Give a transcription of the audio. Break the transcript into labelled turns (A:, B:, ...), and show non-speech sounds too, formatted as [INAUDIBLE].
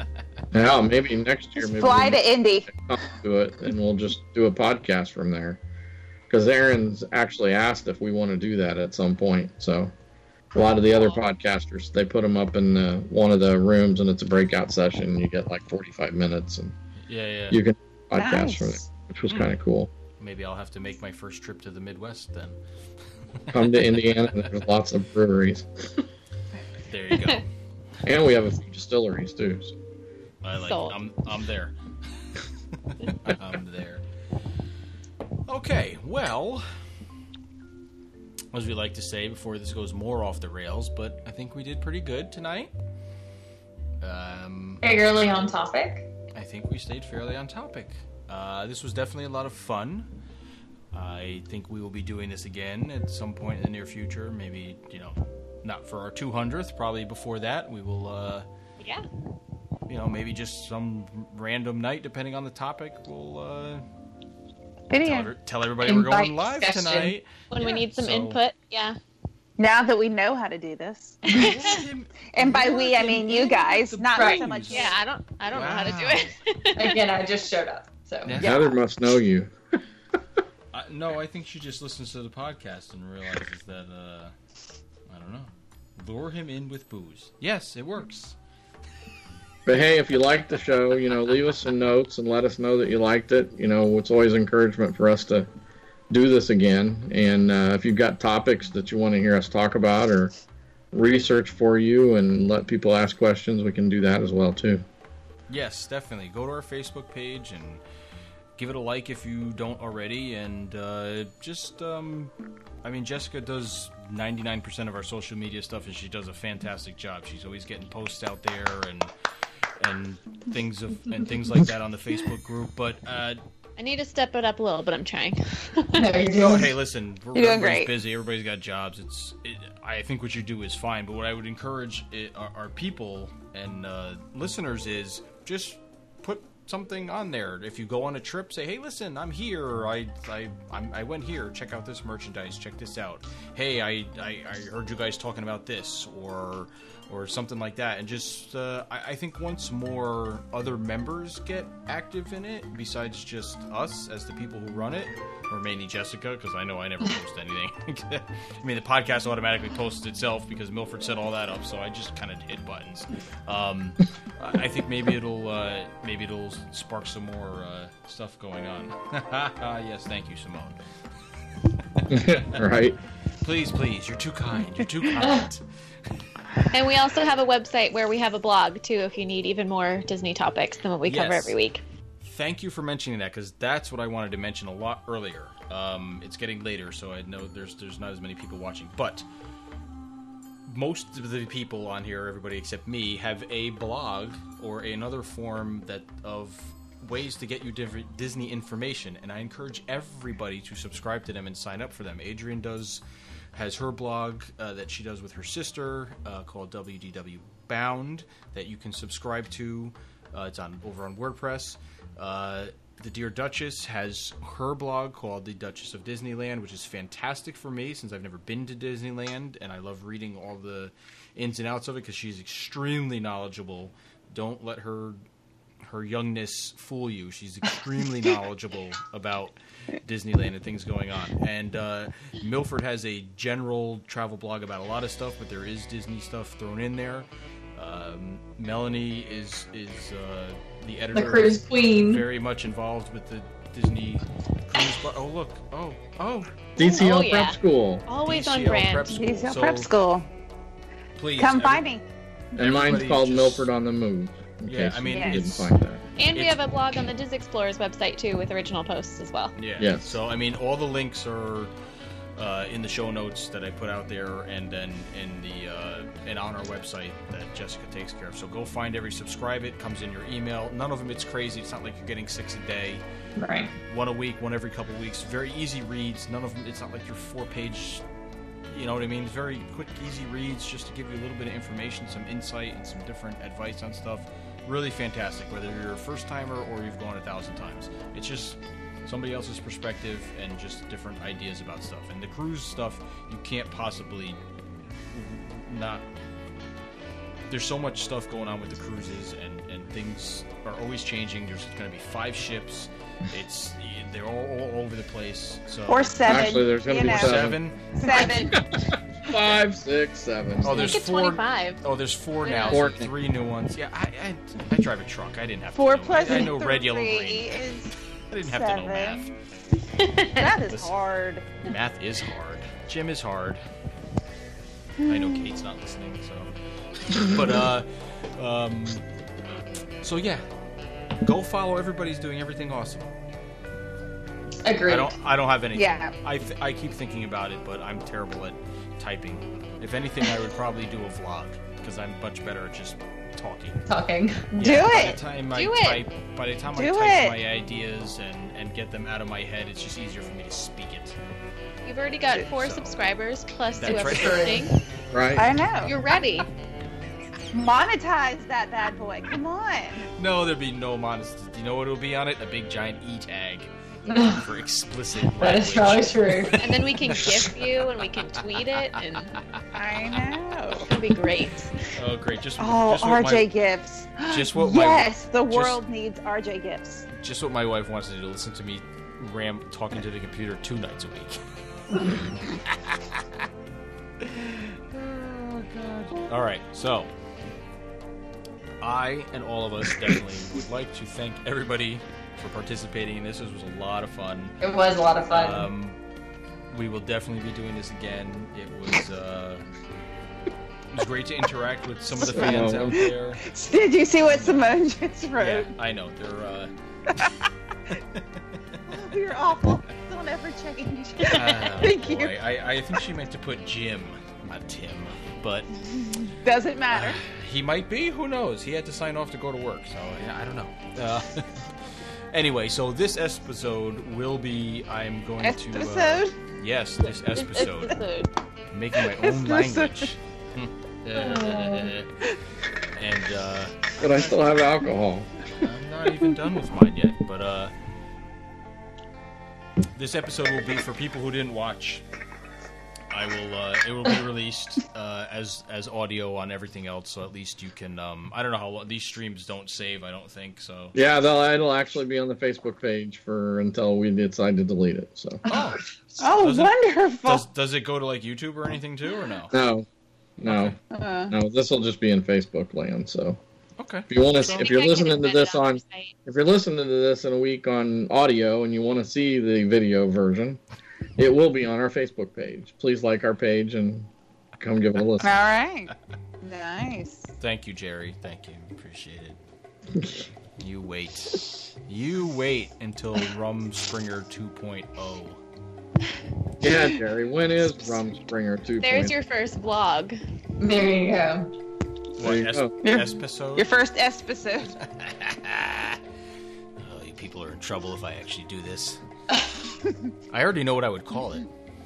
A: Now maybe next year,
B: Just
A: maybe
B: fly
A: we
B: to Indy.
A: come to it, and we'll just do a podcast from there. Because Aaron's actually asked if we want to do that at some point. So a lot of the other podcasters they put them up in uh one of the rooms, and it's a breakout session. You get like forty-five minutes, and
C: Yeah, yeah.
A: you can podcast from it,
B: Nice.
A: which was kind of cool.
C: Maybe I'll have to make my first trip to the Midwest then.
A: Come to Indiana, and there's lots of breweries,
C: There you [LAUGHS] go.
A: and we have a few distilleries too. So.
C: I like.
D: Sold.
C: I'm. I'm [LAUGHS] there. I'm there. Okay. Well, as we like to say before this goes more off the rails, but I think we did pretty good tonight. Um,
E: Fairly on topic.
C: I think we stayed fairly on topic. Uh, this was definitely a lot of fun. I think we will be doing this again at some point in the near future. Maybe you know, not for our 200th, probably before that. We will, uh,
D: Yeah.
C: you know, maybe just some random night, depending on the topic. We'll uh,
B: Video. Oh,
C: tell, tell everybody we're
E: Invite
C: going live
E: discussion.
C: tonight.
D: When
C: Yeah,
D: we need some
C: so-
D: input, yeah. [LAUGHS]
B: Now that we know how to do this,
C: Him-
B: and by
C: You're
B: we I
C: in
B: mean you
C: the
B: guys, not so
E: Right.
B: much.
D: Yeah, I don't. I don't know how to do
C: Wow.
D: it. [LAUGHS]
E: Again, I just showed up. So [LAUGHS]
C: Yeah.
A: Heather must know you.
C: I, no, I think she just listens to the podcast and realizes that uh, I don't know. Lure him in with booze. Yes, it works.
A: But hey, if you liked the show, you know, leave us some notes and let us know that you liked it. You know, it's always encouragement for us to do this again. And uh, if you've got topics that you want to hear us talk about or research for you and let people ask questions, we can do that as well too.
C: Yes, definitely. Go to our Facebook page and give it a like if you don't already. And uh, just, um, I mean, Jessica does 99% of our social media stuff, and she does a fantastic job. She's always getting posts out there and and things of and things like that on the Facebook group. But uh,
D: I need to step it up a little, but I'm trying. [LAUGHS]
E: No, you're
C: No,
B: [LAUGHS]
E: doing-
C: hey, listen, we're-
B: You're doing
C: everybody's
B: great.
C: busy. Everybody's got jobs. It's, it, I think what you do is fine. But what I would encourage i our, our people and uh, listeners is just put something on there. If you go on a trip, say, "Hey, listen, I'm here. or, I, I, I'm, I went here. Check out this merchandise. Check this out. Hey, I, I, I heard you guys talking about this or." Or something like that, and just uh, I, I think once more other members get active in it, besides just us as the people who run it, or mainly Jessica, because I know I never post anything. [LAUGHS] I mean, the podcast automatically posts itself because Milford set all that up, so I just kind of hit buttons. Um, I I think maybe it'll uh, maybe it'll spark some more uh, stuff going on. [LAUGHS] yes, thank you, Simone.
A: All right.
C: Please, please, you're too kind. You're too kind.
D: and we also have a website where we have a blog too, if you need even more Disney topics than what we cover
C: Yes.
D: every week.
C: Thank you for mentioning that because that's what I wanted to mention a lot earlier. Um, it's getting later, so I know there's there's not as many people watching, but most of the people on here, everybody except me, have a blog or another form that of ways to get you div- Disney information, and I encourage everybody to subscribe to them and sign up for them. Adrian does has her blog uh, that she does with her sister uh, called WDW Bound that you can subscribe to. Uh, it's on over on WordPress. Uh, the Dear Duchess has her blog called The Duchess of Disneyland, which is fantastic for me since I've never been to Disneyland and I love reading all the ins and outs of it because she's extremely knowledgeable. Don't let her her youngness fool you. She's extremely knowledgeable about Disneyland and things going on. And uh, Milford has a general travel blog about a lot of stuff, but there is Disney stuff thrown in there. Um, Melanie is is uh, the editor.
E: the cruise queen.
C: Very much involved with the Disney cruise. Bar. Oh look! Oh oh!
A: DCL
D: Oh,
A: Prep
D: yeah.
A: School.
D: Always on
C: DCL
D: brand.
C: Prep [LAUGHS] School.
B: He's in
C: So
B: prep school.
C: Please
B: Come
C: every-
B: find me.
A: And mine's
C: Everybody
A: called
C: just-
A: Milford on the Move. in
C: Yeah,
A: case
C: I mean,
A: you didn't
C: it's-
A: find that.
D: And we
C: It's-
D: have a blog on the Diz Explorers website too, with original posts as well.
C: Yeah.
A: Yes.
C: So I mean, all the links are uh, in the show notes that I put out there, and then in the uh, and on our website that Jessica takes care of. So go find every subscribe. It comes in your email. None of them. It's crazy. It's not like you're getting six a day.
E: Right.
C: One a week. One every couple weeks. Very easy reads. None of them. It's not like your four page. You know what I mean? Very quick, easy reads just to give you a little bit of information, some insight, and some different advice on stuff. Really fantastic, whether you're a first timer or you've gone a thousand times. It's just somebody else's perspective and just different ideas about stuff. And the cruise stuff, you can't possibly not. There's so much stuff going on with the cruises, and, and things are always changing. There's going to be five ships. It's they're all, all over the place. So
B: Or seven.
A: Actually, there's gonna
B: you
A: be
B: know.
A: seven.
B: Seven.
A: Five, six, seven.
C: Oh,
D: I
C: there's
D: think it's
C: four.
D: 25.
C: Oh, there's four now.
A: Four.
C: So three new ones. Yeah, I, I, I drive a truck. [LAUGHS] I didn't have
B: Four
C: to know.
B: plus
C: I know
B: three
C: red, yellow, green.
B: is
C: I didn't have to know math.
B: seven. [LAUGHS] That is
C: Listen.
B: hard.
C: Math is hard. Gym is hard. I know Kate's not listening, so. But uh, um, so yeah, go follow. Everybody's doing everything awesome.
E: Agreed.
C: I don't. I don't have anything.
B: Yeah.
C: I, th- I keep thinking about it, but I'm terrible at typing. If anything, I would probably do a vlog because I'm much better at just talking. [LAUGHS]
E: Talking.
B: Do
C: By
B: it.
C: the time I
D: Do it.
C: type, by the time I
B: Do
C: type
B: it.
C: my ideas and and get them out of my head, it's just easier for me to speak it.
D: You've already got four
C: So-
D: subscribers plus
C: That's
D: two
C: right.
D: posting.
A: Right?
B: I know.
D: You're ready.
B: Monetize that bad boy. Come on.
C: No, there'd be no modest. You know what it'll be on it? A big giant E tag. the need for explicit language.
E: That is probably true.
D: And then we
C: [LAUGHS]
D: can gift you and we can tweet it and
B: I know.
D: it'll be great.
C: Oh, great! Just
B: Oh,
C: just what
B: RJ
C: my,
B: gifts.
C: [GASPS] just what my-
B: yes, the
C: just-
B: world needs RJ gifts.
C: just what my wife wants to do. Listen to me ram talking to the computer two nights a week. [LAUGHS] oh god. All right, so I and all of us definitely would like to thank everybody for participating in this. This was a lot of fun.
E: It was a lot of fun.
C: Um, we will definitely be doing this again. It was uh, it was great to interact with some of the fans out there.
B: [LAUGHS] Did you see what Simone just
C: Yeah,
B: wrote?
C: I know they're. Uh,
B: [LAUGHS] You're awful. Don't ever change.
C: Ah,
B: Thank you.
C: boy. I, I think she meant to put Jim, not Tim, but
B: [LAUGHS] Doesn't matter.
C: he might be. Who knows? He had to sign off to go to work, so I, I don't know. Uh, [LAUGHS] anyway, so this episode will be. I'm going to. uh,
B: Episode.
C: yes, this
B: [LAUGHS]
C: episode.
D: Episode.
C: making my own
B: Episode.
C: language.
B: [LAUGHS]
C: [LAUGHS] Hmm. and uh,
A: But I still have alcohol.
C: I'm not even done with mine yet, but uh, this episode will be for people who didn't watch. I will. Uh, it will be released uh, as as audio on everything else, so at least you can. Um, I don't know how long these streams don't save. I don't think
A: [LAUGHS]
C: so.
A: Yeah, they'll, it'll actually be on the Facebook page for until we decide to delete it. So
C: Oh,
B: Oh,
C: Does it-
B: wonderful. [LAUGHS]
C: does does it go to like YouTube or anything too, or no?
A: no, no,
B: Uh,
A: no. This will just be in Facebook land. So
C: Okay.
A: if you want
C: So-
A: to, if you're
D: I think I can
A: listening to
D: embed it
A: this
D: our
A: on,
D: site.
A: if you're listening to this in a week on audio and you want to see the video version, it will be on our Facebook page. Please like our page and come give it a
B: all
A: listen.
C: [LAUGHS]
B: right. Nice.
C: Thank you, Jerry. Thank you. Appreciate it. you wait. You wait until Rum Springer 2.0.
A: Yeah, Jerry. When is Rumspringer two?
D: There's your first vlog.
E: there you go.
C: What,
A: you
C: es-
A: go.
B: Your-
C: episode?
B: Your first episode.
C: oh, you people are in trouble if I actually do this. [LAUGHS] I already know what I would call it.